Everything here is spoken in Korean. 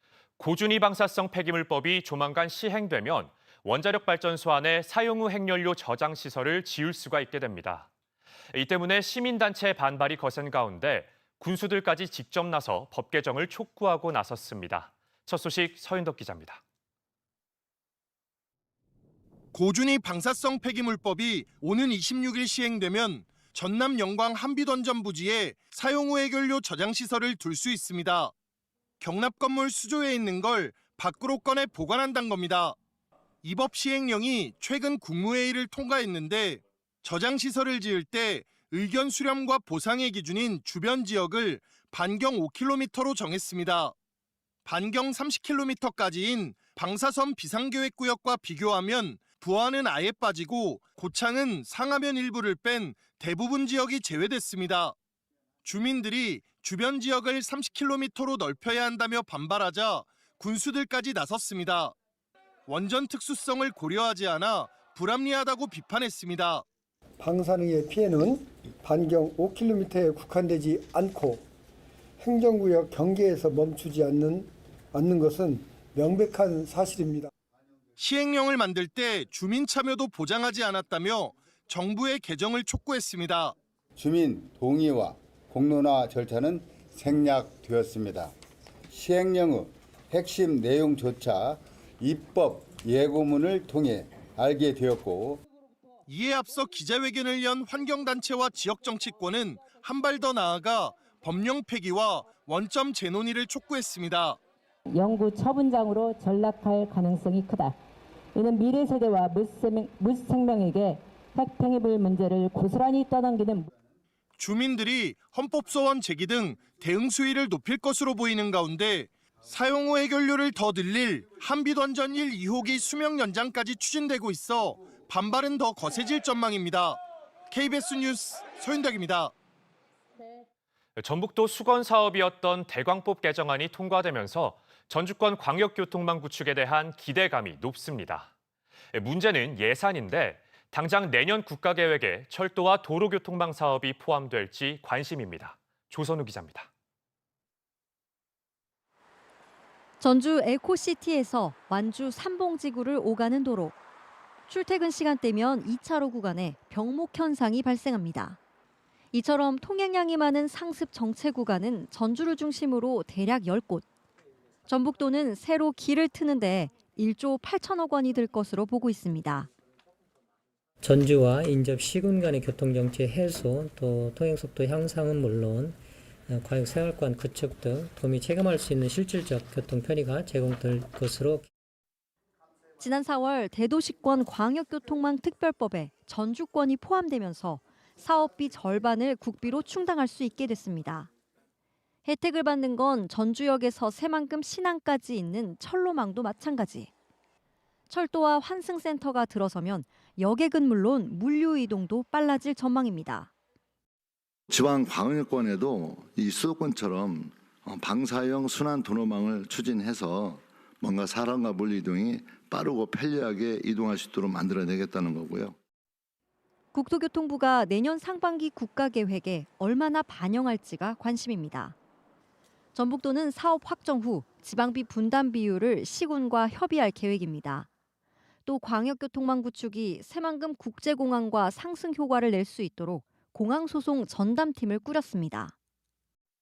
고준위 방사성 폐기물법이 조만간 시행되면 원자력 발전소 안에 사용 후 핵연료 저장 시설을 지을 수가 있게 됩니다. 이 때문에 시민단체 반발이 거센 가운데 군수들까지 직접 나서 법 개정을 촉구하고 나섰습니다. 첫 소식 서윤덕 기자입니다. 고준위 방사성 폐기물법이 오는 26일 시행되면 전남 영광 한비던전 부지에 사용 후 해결료 저장 시설을 둘 수 있습니다. 경납 건물 수조에 있는 걸 밖으로 꺼내 보관한다는 겁니다. 이 법 시행령이 최근 국무회의를 통과했는데 저장 시설을 지을 때 의견 수렴과 보상의 기준인 주변 지역을 반경 5km로 정했습니다. 반경 30km까지인 방사선 비상계획구역과 비교하면 부안은 아예 빠지고 고창은 상하면 일부를 뺀 대부분 지역이 제외됐습니다. 주민들이 주변 지역을 30km로 넓혀야 한다며 반발하자 군수들까지 나섰습니다. 원전 특수성을 고려하지 않아 불합리하다고 비판했습니다. 방사능의 피해는 반경 5km에 국한되지 않고 행정구역 경계에서 멈추지 않는, 않는 것은 명백한 사실입니다. 시행령을 만들 때 주민 참여도 보장하지 않았다며 정부의 개정을 촉구했습니다. 주민 동의와 공론화 절차는 생략되었습니다. 시행령의 핵심 내용조차 입법 예고문을 통해 알게 되었고 이에 앞서 기자회견을 연 환경단체와 지역정치권은 한 발 더 나아가 법령 폐기와 원점 재논의를 촉구했습니다. 영구 처분장으로 전락할 가능성이 크다. 이는 미래 세대와 무생명, 무생명에게 핵팽이불 문제를 고스란히 떠넘기는 주민들이 헌법소원 제기 등 대응 수위를 높일 것으로 보이는 가운데 사용 후 해결료를 더 늘릴 한비던전 1, 2호기 수명 연장까지 추진되고 있어 반발은 더 거세질 전망입니다. KBS 뉴스 서윤덕입니다. 전북도 수건 사업이었던 대광법 개정안이 통과되면서 전주권 광역교통망 구축에 대한 기대감이 높습니다. 문제는 예산인데 당장 내년 국가계획에 철도와 도로교통망 사업이 포함될지 관심입니다. 조선우 기자입니다. 전주 에코시티에서 완주 삼봉지구를 오가는 도로. 출퇴근 시간대면 2차로 구간에 병목 현상이 발생합니다. 이처럼 통행량이 많은 상습 정체 구간은 전주를 중심으로 대략 10곳. 전북도는 새로 길을 트는데 1조 8천억 원이 들 것으로 보고 있습니다. 전주와 인접 시군 간의 교통정체 해소, 또 통행속도 향상은 물론 어, 과역생활권 구축 등 도움이 체감할 수 있는 실질적 교통 편의가 제공될 것으로 지난 4월 대도시권 광역교통망 특별법에 전주권이 포함되면서 사업비 절반을 국비로 충당할 수 있게 됐습니다. 혜택을 받는 건 전주역에서 새만금 신항까지 있는 철로망도 마찬가지. 철도와 환승센터가 들어서면 여객은 물론 물류 이동도 빨라질 전망입니다. 지방 광역권에도 이 수도권처럼 어, 방사형 순환 도로망을 추진해서 뭔가 사람과 물류 이동이 빠르고 편리하게 이동할 수 있도록 만들어내겠다는 거고요. 국토교통부가 내년 상반기 국가계획에 얼마나 반영할지가 관심입니다. 전북도는 사업 확정 후 지방비 분담 비율을 시군과 협의할 계획입니다. 또 광역교통망 구축이 새만금 국제공항과 상승 효과를 낼 수 있도록 공항 소송 전담팀을 꾸렸습니다.